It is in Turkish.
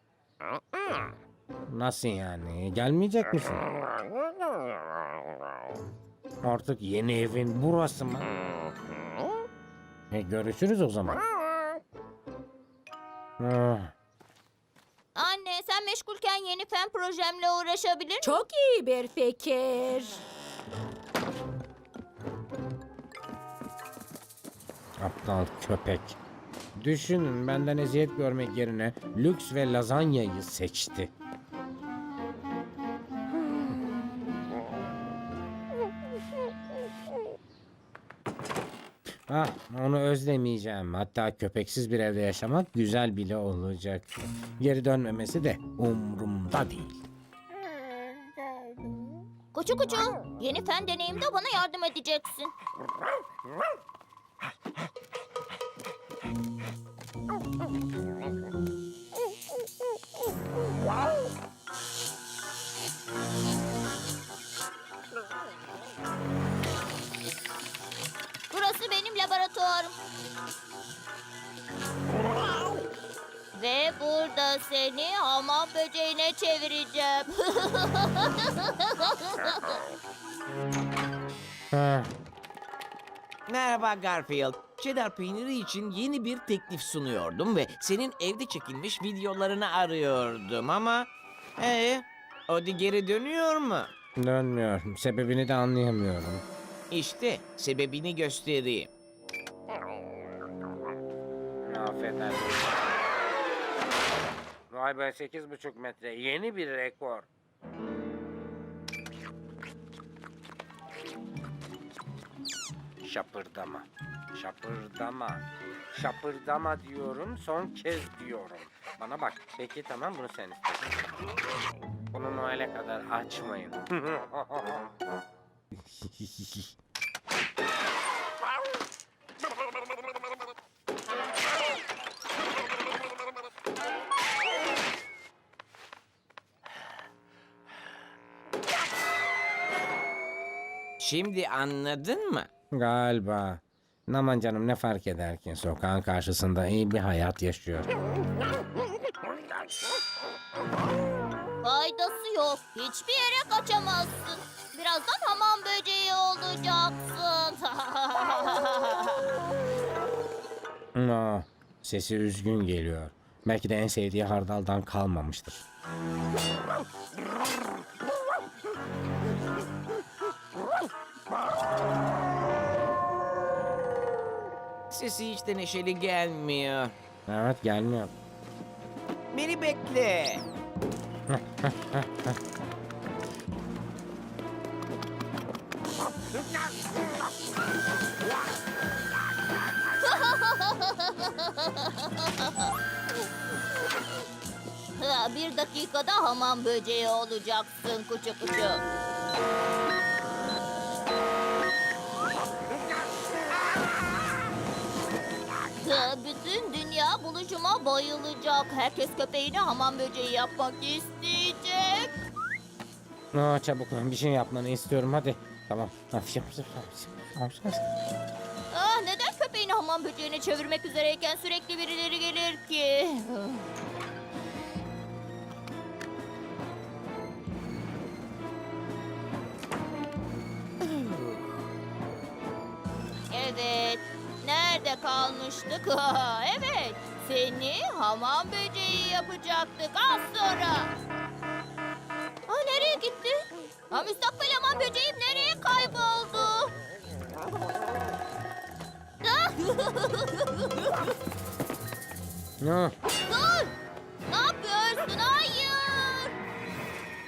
Nasıl yani? Gelmeyecek misin? Artık yeni evin burası mı? E, görüşürüz o zaman. Ah, Anne sen meşgulken yeni fen projemle uğraşabilir miyim? Çok iyi bir fikir. Aptal köpek. Düşünün benden eziyet görmek yerine lüks ve lazanyayı seçti. Ah onu özlemeyeceğim. Hatta köpeksiz bir evde yaşamak güzel bile olacak. Geri dönmemesi de umurumda değil. Kuçu kuçu yeni fen deneyimde bana yardım edeceksin. Burası benim laboratuvarım. Ve burada seni hamam böceğine çevireceğim. Merhaba Garfield. Cheddar peyniri için yeni bir teklif sunuyordum ve senin evde çekilmiş videolarını arıyordum ama... Ee, Odi geri dönüyor mu? dönmüyor. Sebebini de anlayamıyorum. İşte sebebini göstereyim. Affedersin. Vay be sekiz buçuk metre. Yeni bir rekor. Şapırdama. Şapırdama. Şapırdama diyorum. Son kez diyorum. Bana bak. Peki tamam bunu sen istedin. Bunu Noel'e kadar açmayın. Şimdi anladın mı? Galiba. Aman canım ne fark eder ki sokağın karşısında iyi bir hayat yaşıyor. Faydası yok. Hiçbir yere kaçamazsın. Birazdan hamam böceği olacaksın. Aa, sesi üzgün geliyor. Belki de en sevdiği hardaldan kalmamıştır. Sesi hiç de neşeli gelmiyor. Evet gelmiyor. Beni bekle. Ha, bir dakikada hamam böceği olacaksın kuçu kuçu. Bütün dünya buluşuma bayılacak. Herkes köpeğini hamam böceği yapmak isteyecek. Aa, çabuk bir şey yapmanı istiyorum hadi. Tamam. Ah, neden köpeğini hamam böceğine çevirmek üzereyken sürekli birileri gelir Nerede kalmıştık? Ah, evet. Seni hamam böceği yapacaktık az sonra. Aa, nereye gitti? Ha, müstakbel hamam böceğim nereye kayboldu? Ah! Aa, Dur! Ne yapıyorsun? Hayır!